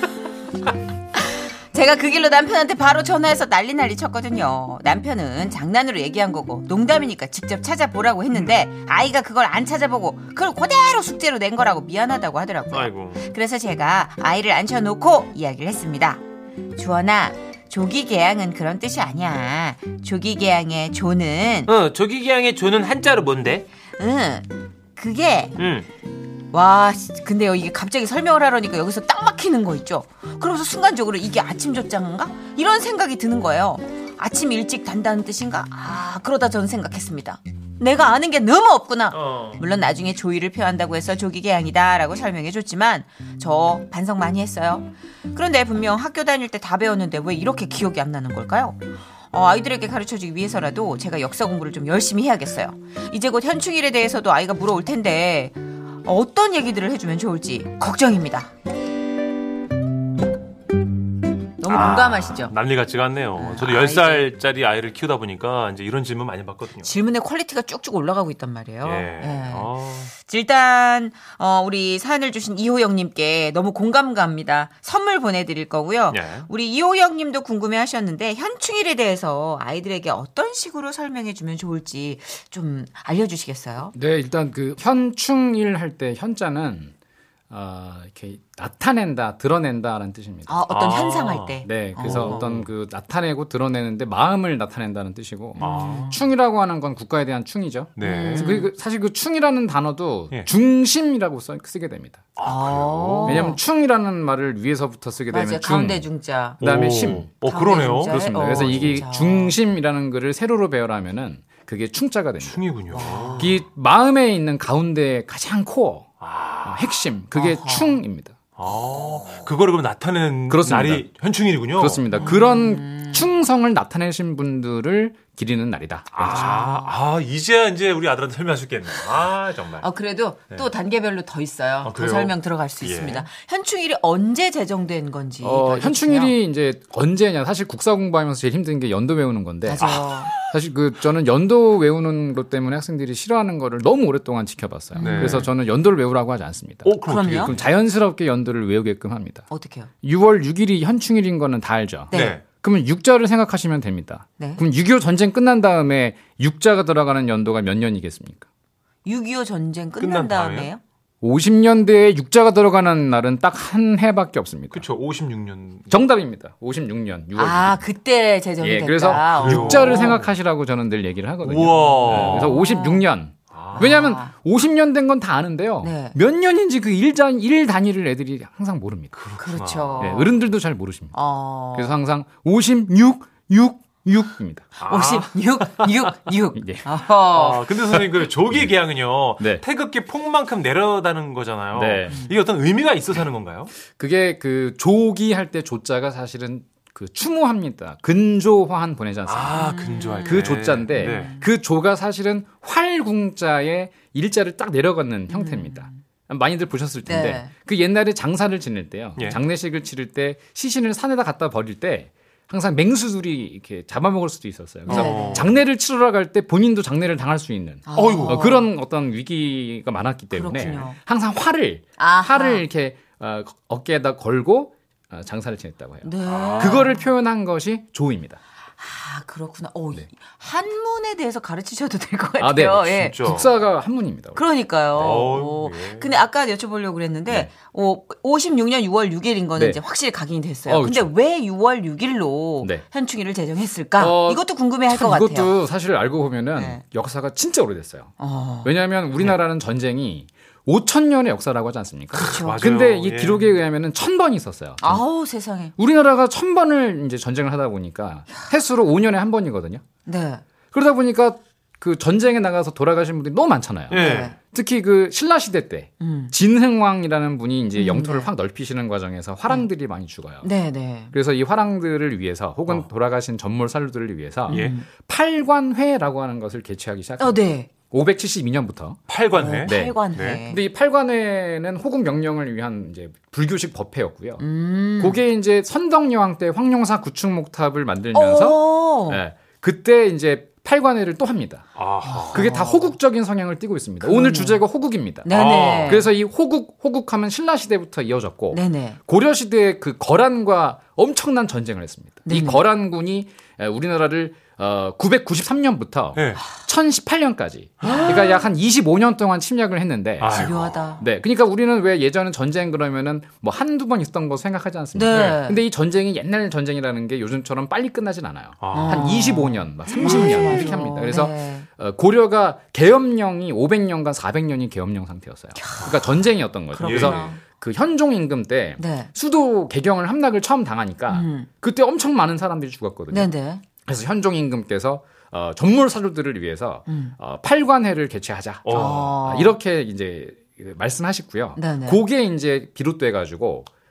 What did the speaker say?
제가 그 길로 남편한테 바로 전화해서 난리 난리 쳤거든요. 남편은 장난으로 얘기한 거고 농담이니까 직접 찾아보라고 했는데 아이가 그걸 안 찾아보고 그걸 그대로 숙제로 낸 거라고 미안하다고 하더라고요. 아이고. 그래서 제가 아이를 앉혀놓고 이야기를 했습니다. 주원아, 조기 개항은 그런 뜻이 아니야. 조기 개항의 조는 어, 조기기왕의 조는 한자로 뭔데? 응 그게 응. 와 씨, 근데요 이게 갑자기 설명을 하려니까 여기서 딱 막히는 거 있죠 그러면서 순간적으로 이게 아침 조장인가 이런 생각이 드는 거예요 아침 일찍 간다는 뜻인가 아 그러다 저는 생각했습니다 내가 아는 게 너무 없구나 어. 물론 나중에 조이를 표한다고 해서 조기계양이다라고 설명해 줬지만 저 반성 많이 했어요 그런데 분명 학교 다닐 때 다 배웠는데 왜 이렇게 기억이 안 나는 걸까요? 어, 아이들에게 가르쳐주기 위해서라도 제가 역사 공부를 좀 열심히 해야겠어요. 이제 곧 현충일에 대해서도 아이가 물어올 텐데 어떤 얘기들을 해주면 좋을지 걱정입니다. 너무 공감하시죠? 남일 같지가 아, 않네요. 저도 10살짜리 아이를 키우다 보니까 이제 이런 질문 많이 받거든요. 질문의 퀄리티가 쭉쭉 올라가고 있단 말이에요. 예. 어. 일단 어, 우리 사연을 주신 이호영님께 너무 공감 갑니다. 선물 보내드릴 거고요. 네. 예. 우리 이호영님도 궁금해하셨는데 현충일에 대해서 아이들에게 어떤 식으로 설명해주면 좋을지 좀 알려주시겠어요? 네, 일단 그 현충일 할 때 현자는 어, 이렇게 나타낸다, 드러낸다라는 뜻입니다. 아, 어떤 아. 현상할 때. 네, 그래서 어떤 그 나타내고 드러내는데 마음을 나타낸다는 뜻이고 아. 충이라고 하는 건 국가에 대한 충이죠. 음. 네. 그래서 그- 그 사실 그 충이라는 단어도 예. 중심이라고 써, 쓰게 됩니다. 아, 왜냐하면 충이라는 말을 위에서부터 쓰게 되면 맞아요. 중, 가운데 중자. 그다음에 오. 심. 어 그러네요. 가운데 그렇습니다. 어, 그래서 이게 진짜. 중심이라는 거를 세로로 배열하면은 그게 충자가 됩니다. 충이군요. 어. 이 마음에 있는 가운데 가장 코어, 아. 어, 핵심, 그게 충입니다. 아, 그거를 그럼 나타내는 그렇습니다. 날이 현충일이군요. 어. 그렇습니다. 음. 그런 충성을 나타내신 분들을 기리는 날이다. 아, 아, 이제야 이제 우리 아들한테 설명할 수 있겠네. 아, 정말. 아, 그래도 네. 또 단계별로 더 아, 있어요. 더 그래요? 설명 들어갈 수 예. 있습니다. 현충일이 언제 제정된 건지. 어, 현충일이 이제 언제냐. 사실 국사 공부하면서 제일 힘든 게 연도 외우는 건데. 맞아요. 사실 그 저는 연도 외우는 것 때문에 학생들이 싫어하는 거를 너무 오랫동안 지켜봤어요. 네. 그래서 저는 연도를 외우라고 하지 않습니다. 어, 그럼 어떻게? 그럼요. 그럼 자연스럽게 연도를 외우게끔 합니다. 어떻게요? 6월 6일이 현충일인 거는 다 알죠. 네. 네. 그러면 육자를 생각하시면 됩니다. 네. 그럼 6.25 전쟁 끝난 다음에 육자가 들어가는 연도가 몇 년이겠습니까? 6.25 전쟁 끝난 끝난 다음에요? 다음에요? 50년대에 육자가 들어가는 날은 딱 한 해밖에 없습니다. 그렇죠. 56년. 정답입니다. 56년 6월. 아, 그때 제정이 예, 됐다. 어, 그래서 오. 육자를 생각하시라고 저는 늘 얘기를 하거든요. 우와. 아. 네, 그래서 56년. 왜냐하면 50년 된 건 다 아는데요. 네. 몇 년인지 그 일자 일 단위를 애들이 항상 모릅니다. 그렇죠. 네, 어른들도 잘 모르십니다. 어. 그래서 항상 56, 6, 6입니다. 어, 아. 56, 6, 6. 예. 어허. 아, 근데 선생님 그 조기 계약은요. 음. 네. 태극기 폭만큼 내려다는 거잖아요. 네. 이게 어떤 의미가 있어서 하는 건가요? 그게 그 조기 할 때 조자가 사실은 그 추모합니다. 근조화한 보내지 않습니까? 아, 근조할 때. 그 조자인데 네. 그 조가 사실은 활궁자의 일자를 딱 내려가는 형태입니다. 많이들 보셨을 텐데 음. 네. 그 옛날에 장사를 지낼 때요 예. 장례식을 치를 때 시신을 산에다 갖다 버릴 때 항상 맹수들이 이렇게 잡아먹을 수도 있었어요. 그래서 네네. 장례를 치러 갈 때 본인도 장례를 당할 수 있는 어이구. 어, 그런 어떤 위기가 많았기 때문에 아. 그렇군요. 항상 활을 아하. 활을 이렇게 어, 어깨에다 걸고 어, 장사를 지냈다고 해요. 네. 그거를 표현한 것이 조입니다. 아 그렇구나. 어, 이- 한문에 대해서 가르치셔도 될 것 같아요. 네. 아, 네, 예. 진짜. 국사가 한문입니다. 그러니까요. 어우, 어, 예. 근데 아까 여쭤보려고 그랬는데 어, 56년 6월 6일인 거는 네. 이제 확실히 각인이 됐어요. 어, 근데 그쵸. 왜 6월 6일로 네. 현충일을 제정했을까? 어, 이것도 궁금해할 것 참 같아요. 이것도 사실 알고 보면은 네. 역사가 진짜 오래됐어요. 어, 왜냐하면 우리나라는 전쟁이 5천 년의 역사라고 하지 않습니까? 맞아요. 근데 이 예. 기록에 의하면은 천 번이 있었어요. 아우 세상에. 우리나라가 천 번을 이제 전쟁을 하다 보니까 횟수로 5년에 한 번이거든요. 네. 그러다 보니까 그 전쟁에 나가서 돌아가신 분들이 너무 많잖아요. 예. 특히 그 신라 시대 때 음. 진흥왕이라는 분이 이제 음, 영토를 네. 확 넓히시는 과정에서 화랑들이 많이 죽어요. 네, 네. 그래서 이 화랑들을 위해서 혹은 돌아가신 전몰 사료들을 위해서 어. 예. 팔관회라고 하는 것을 개최하기 음. 어, 시작합니다. 네. 어, 572년부터. 팔관회. 네. 팔관회. 네. 근데 이 팔관회는 호국 명령을 위한 이제 불교식 법회였고요. 음. 그게 이제 선덕여왕 때 황룡사 구축 목탑을 만들면서 오. 예, 그때 이제 팔관회를 또 합니다. 아하. 그게 다 호국적인 성향을 띠고 있습니다. 오늘 주제가 호국입니다. 어, 네네. 아, 그래서 이 호국 호국하면 신라 시대부터 이어졌고 네네. 고려 시대에 그 거란과 엄청난 전쟁을 했습니다. 이 거란군이 에, 우리나라를 어 993년부터 네. 예. 1018년까지 그러니까 약 한 25년 동안 침략을 했는데 아이고. 묘하다. 네. 그러니까 우리는 왜 예전에 전쟁 그러면은 뭐 한두 번 있었던 거 생각하지 않습니까? 네. 근데 이 전쟁이 옛날 전쟁이라는 게 요즘처럼 빨리 끝나진 않아요. 아. 한 25년, 막 30년 이렇게 맞아. 합니다. 그래서 네. 어, 고려가 계엄령이 500년간 400년이 계엄령 상태였어요. 그러니까 전쟁이었던 거죠. 그래서 그렇구나. 그 현종 임금 때 네. 수도 개경을 함락을 처음 당하니까 음. 그때 엄청 많은 사람들이 죽었거든요. 네, 네. 아, 그래서 현종 임금께서 어, 전몰 사료들을 위해서 음. 어, 팔관회를 개최하자. 어. 아, 이렇게 이제 말씀하셨고요. 네네. 그게 이제 비롯돼 가지고